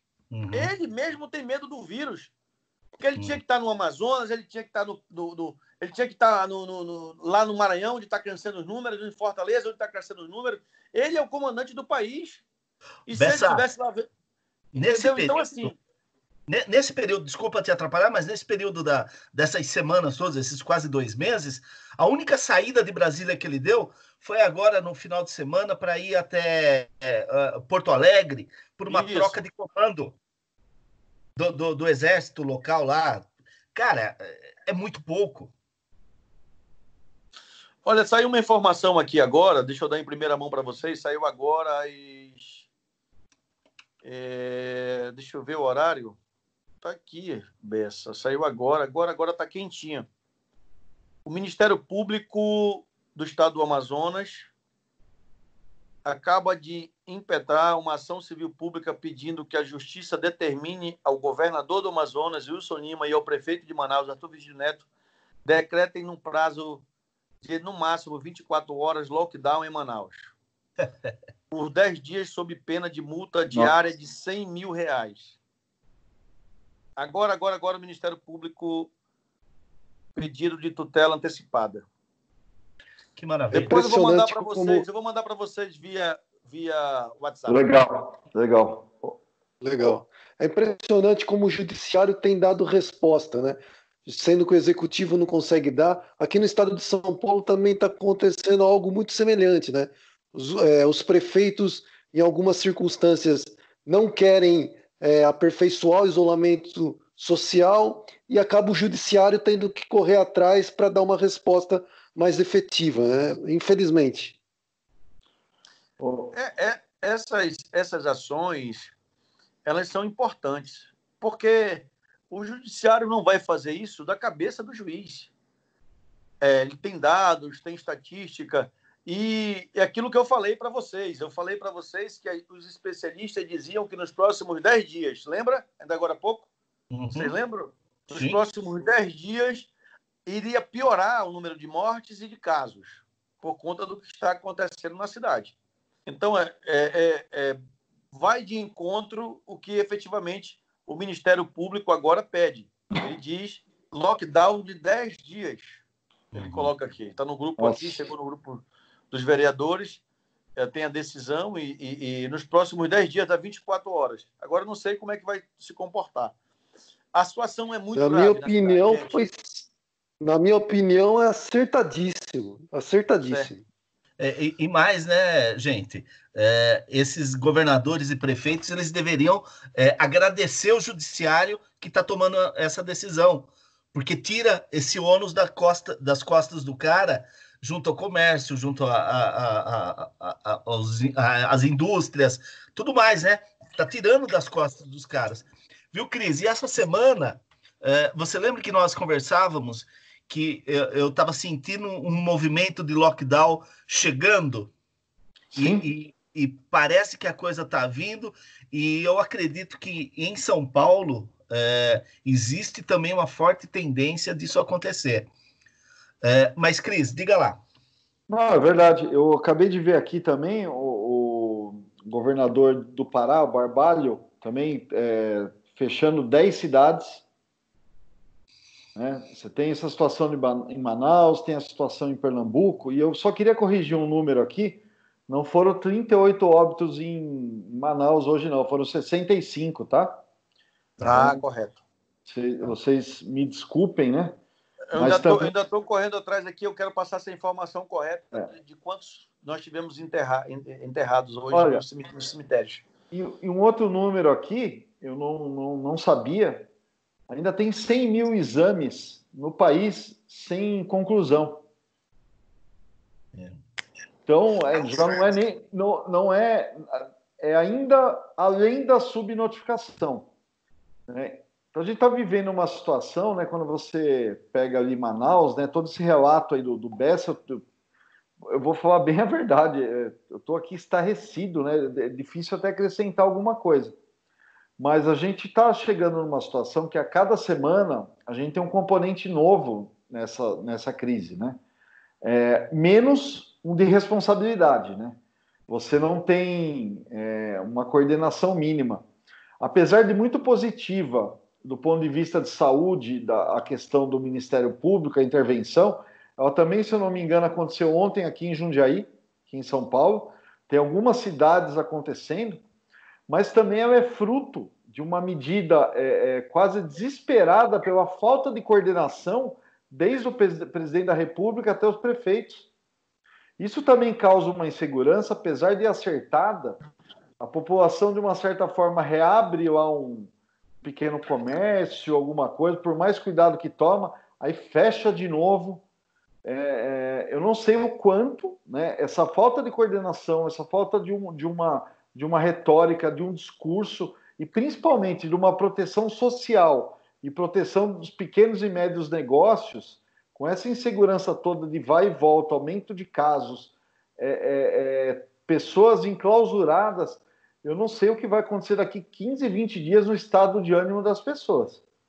Uhum. Ele mesmo tem medo do vírus. Porque ele uhum. tinha que estar no Amazonas, ele tinha que estar no, no, no ele tinha que estar no, no, lá no Maranhão, onde está crescendo os números, em Fortaleza, onde está crescendo os números. Ele é o comandante do país. E Bessa, se ele estivesse lá. Nesse então, período, então, assim. Nesse período, desculpa te atrapalhar, mas nesse período da, dessas semanas todas, esses quase dois meses, a única saída de Brasília que ele deu foi agora no final de semana para ir até é, uh, Porto Alegre por uma Isso. troca de comando. do, do, do exército local lá. Cara, é muito pouco. Olha, saiu uma informação aqui agora, deixa eu dar em primeira mão para vocês. Saiu agora às. É, deixa eu ver o horário. Tá aqui, Bessa. Saiu agora, agora, agora tá quentinha. O Ministério Público do Estado do Amazonas acaba de impetrar uma ação civil pública pedindo que a Justiça determine ao governador do Amazonas, Wilson Lima, e ao prefeito de Manaus, Arthur Vigílio Neto, decretem num prazo de, no máximo, 24 horas lockdown em Manaus. Por 10 dias, sob pena de multa diária Nossa. de 100 mil reais. Agora, agora, agora, o Ministério Público pedido de tutela antecipada. Que maravilha. Depois eu vou mandar para vocês, como... eu vou mandar para vocês via, via WhatsApp. Legal, legal. Legal. É impressionante como o judiciário tem dado resposta, né? Sendo que o executivo não consegue dar. Aqui no estado de São Paulo também está acontecendo algo muito semelhante, né? Os, é, os, prefeitos, em algumas circunstâncias, não querem é, aperfeiçoar o isolamento social e acaba o judiciário tendo que correr atrás para dar uma resposta mais efetiva, né? infelizmente. É, é, essas, essas ações elas são importantes, porque o judiciário não vai fazer isso da cabeça do juiz. É, ele tem dados, tem estatística, e é aquilo que eu falei para vocês. Eu falei para vocês que os especialistas diziam que nos próximos 10 dias, lembra? Ainda agora há pouco? Uhum. Vocês lembram? Nos Sim. próximos 10 dias iria piorar o número de mortes e de casos por conta do que está acontecendo na cidade. Então, é, é, é, é, vai de encontro o que efetivamente o Ministério Público agora pede. Ele diz lockdown de 10 dias. Ele uhum. coloca aqui. Está no grupo Nossa. aqui, chegou no grupo dos vereadores, é, tem a decisão e, e, e nos próximos 10 dias dá 24 horas. Agora não sei como é que vai se comportar. A situação é muito Na grave, minha opinião, cidade, foi na minha opinião, é acertadíssimo. Acertadíssimo. É, e, e, mais, né, gente? É, esses governadores e prefeitos eles deveriam é, agradecer o judiciário que está tomando essa decisão, porque tira esse ônus da costa, das costas do cara junto ao comércio, junto às indústrias, tudo mais, né? Está tirando das costas dos caras. Viu, Cris? E essa semana, é, você lembra que nós conversávamos que eu estava sentindo um movimento de lockdown chegando e, e, e, parece que a coisa está vindo e eu acredito que em São Paulo é, existe também uma forte tendência disso acontecer. É, mas, Cris, diga lá. Não, é verdade. Eu acabei de ver aqui também o, o governador do Pará, o Barbalho, também é, fechando 10 cidades né? Você tem essa situação em Manaus, tem a situação em Pernambuco, e eu só queria corrigir um número aqui. Não foram 38 óbitos em Manaus hoje, não, foram 65, tá? Ah, então, correto. Vocês me desculpem, né? Eu ainda também... estou correndo atrás aqui, eu quero passar essa informação correta é. de quantos nós tivemos enterra... enterrados hoje Olha, nos cemitérios. E, e, um outro número aqui, eu não, não, não sabia, ainda tem 100 mil exames no país sem conclusão. É. Então, é, já não é nem. Não, não é. É ainda além da subnotificação. Né? Então, a gente está vivendo uma situação, né, quando você pega ali Manaus, né, todo esse relato aí do, do Bessa, eu, eu vou falar bem a verdade, é, eu estou aqui estarrecido, né, é difícil até acrescentar alguma coisa. Mas a gente está chegando numa situação que a cada semana a gente tem um componente novo nessa, nessa crise, né? É, menos um de responsabilidade, né? Você não tem é, uma coordenação mínima. Apesar de muito positiva do ponto de vista de saúde, da, a questão do Ministério Público, a intervenção, ela também, se eu não me engano, aconteceu ontem aqui em Jundiaí, aqui em São Paulo. Tem algumas cidades acontecendo, mas também ela é fruto de uma medida é, é, quase desesperada pela falta de coordenação desde o presidente da República até os prefeitos. Isso também causa uma insegurança, apesar de acertada, a população de uma certa forma reabre lá um pequeno comércio, alguma coisa, por mais cuidado que toma, aí fecha de novo. É, é, eu não sei o quanto, né? Essa falta de coordenação, essa falta de, um, de, uma, de uma retórica, de um discurso e principalmente de uma proteção social e proteção dos pequenos e médios negócios, com essa insegurança toda de vai e volta, aumento de casos, é, é, é pessoas enclausuradas, eu não sei o que vai acontecer daqui 15, 20 dias no estado de ânimo das pessoas.